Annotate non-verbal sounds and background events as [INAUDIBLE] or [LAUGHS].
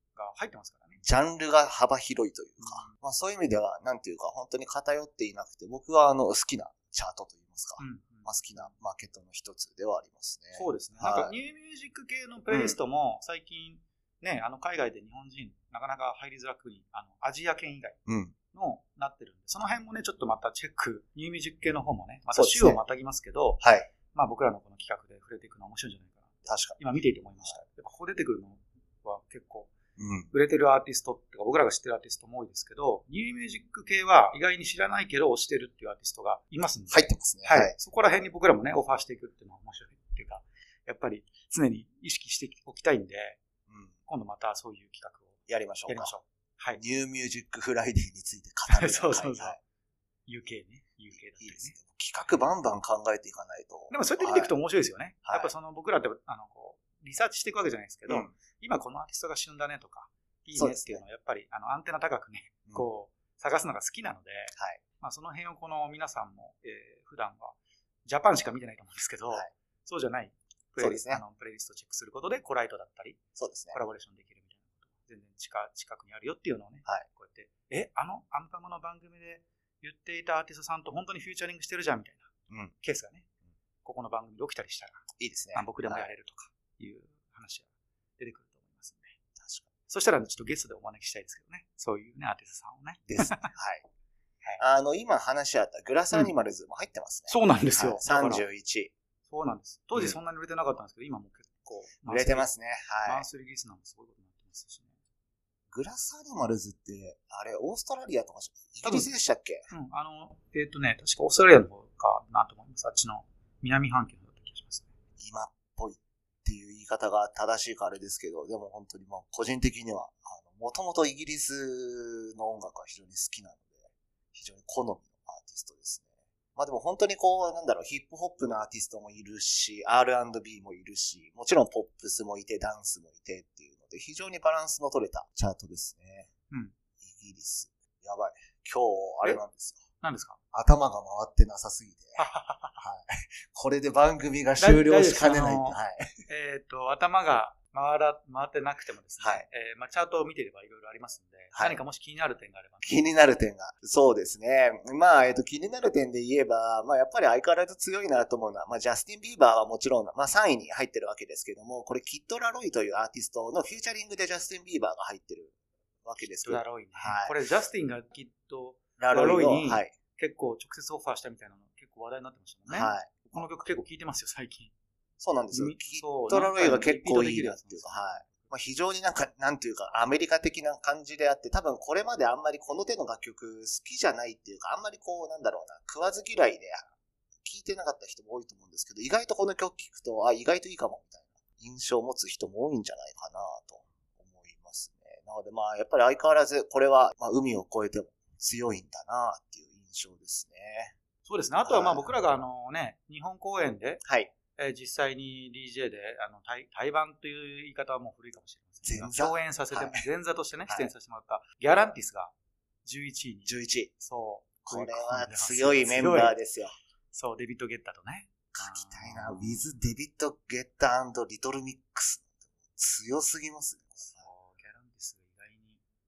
が入ってますからね。ジャンルが幅広いというか、まあそういう意味では、なんていうか、本当に偏っていなくて、僕はあの、好きなチャートといいますか、うんうんまあ好きなマーケットの一つではありますね。そうですね。はいなんかニューミュージック系のプレイリストも最近ね、あの海外で日本人、なかなか入りづらくに、あの、アジア圏以外うん。のなってるんで、その辺もね、ちょっとまたチェック、ニューミュージック系の方もね、まそたうです週ねをまたぎますけど、はい。まあ僕らのこの企画で触れていくのは面白いんじゃないかな。確か今見ていて思いました。やっぱここ出てくるのは結構、に。うん。売れてるアーティストってか、僕らが知ってるアーティストも多いですけど、ニューミュージック系は意外に知らないけど推してるっていうアーティストがいますんで、入ってますね。はい。そこら辺に僕らもね、オファーしていくっていうのは面白いっていうか、やっぱり常に意識しておきたいんで、うん。今度またそういう企画をやりましょやうりまかし。ょう。はい。ニューミュージックフライデーについて語る。そうそうそうはいはい UK ね。UK だったいいりねで。すね。企画バンバン考えていかないと。でもそうやって見ていくと面白いですよね。はいやっぱその僕らって、あの、こう、リサーチしていくわけじゃないですけど、はい、うん今このアーティストが旬だねとか、いいそうねでっすていねうのはやっぱり、あの、アンテナ高くね、うんこう、探すのが好きなので、はいまあその辺をこの皆さんも、えー普段は、ジャパンしか見てないと思うんですけど、はいそうじゃないプレそうイですねあのプレイリストチェックすることで、コライトだったり、そうですねコ。ラボレーションできるみたいなこと、全然近近くにあるよっていうのをね、はいこうやって、え、あのアンパムの番組で言っていたアーティストさんと本当にフューチャリングしてるじゃんみたいな、うんケースがね、ここの番組で起きたりしたら、いいですねあ。僕でもはやいれるとかいう話が出てくると思いますので、確かそしたらちょっとゲストでお招きしたいですけどね、そういうね、アーティストさんをね。に。ですね。はい。あの、今話し合ったグラスアニマルズも入ってますね。そうなんでですよ。だから31。そうなんです。当時そんなに売れてなかったんですけど、今もう結構。。売れてますすね。マはンい。スリーリリースなんてすごいことになってますしね。グラスアニマルズって、あれ、オーストラリアとかじゃ、イギリスでしたっけうん、あの、えっ、とね、確かオーストラリアの方かなと思います。あっちの南半球の方だった気がしますね。今っぽいっていう言い方が正しいかあれですけど、でも本当にまあ個人的には、あの、もともとイギリスの音楽は非常に好きなので、非常に好みのアーティストですね。まあでも本当にこう、なんだろう、ヒップホップのアーティストもいるし、R&B もいるし、もちろんポップスもいて、ダンスもいてっていうので、非常にバランスの取れたチャートですね。うん。イギリス。やばい。今日、あれなんですよ。何ですか頭が回ってなさすぎて。[LAUGHS] はい。これで番組が終了しかねないって。だはい。えっ、と、頭が回ら、回ってなくてもですね、はいえーまあ、チャートを見てればいろいろありますんで、はい何かもし気になる点があれば、気になる点が。そうですね。まあ、えっと、気になる点で言えば、まあ、やっぱり相変わらず強いなと思うのは、まあ、ジャスティン・ビーバーはもちろん、まあ、3位に入ってるわけですけども、これ、キッド・ラロイというアーティストのフューチャリングでジャスティン・ビーバーが入ってるわけですけどラ、ロイね、はいこれ、ジャスティンがきっとララロイにはい。結構直接オファーしたみたいなの結構話題になってましたもんね。はい。この曲結構聴いてますよ、最近。そうなんですよみ。キそうッド・ラロイが結構いいなっていうか、なんかはい。まあ、非常になんか、なんていうか、アメリカ的な感じであって、多分これまであんまりこの手の楽曲好きじゃないっていうか、あんまりこう、なんだろうな、食わず嫌いで聴いてなかった人も多いと思うんですけど、意外とこの曲聴くと、あ、意外といいかも、みたいな印象を持つ人も多いんじゃないかなと思いますね。なのでまあ、やっぱり相変わらず、これは、まあ、海を越えても強いんだなっていう印象ですね。そうですね。あとはまはあい僕らがあのね、日本公演で、はい。えー実際に DJ で、あの、対、対バンという言い方はもう古いかもしれませんが。前座共演させて、はい前座としてね、はい出演させてもらった、ギャランティスが11位に。 11。そう。これは強いメ [LAUGHS] ンバーで。ですよ。そう、デビッド・ゲッターとね。書きたいな。with デビット・ゲッターリトル・ミックス。強すぎますね。そう、ギャランティスが意外に。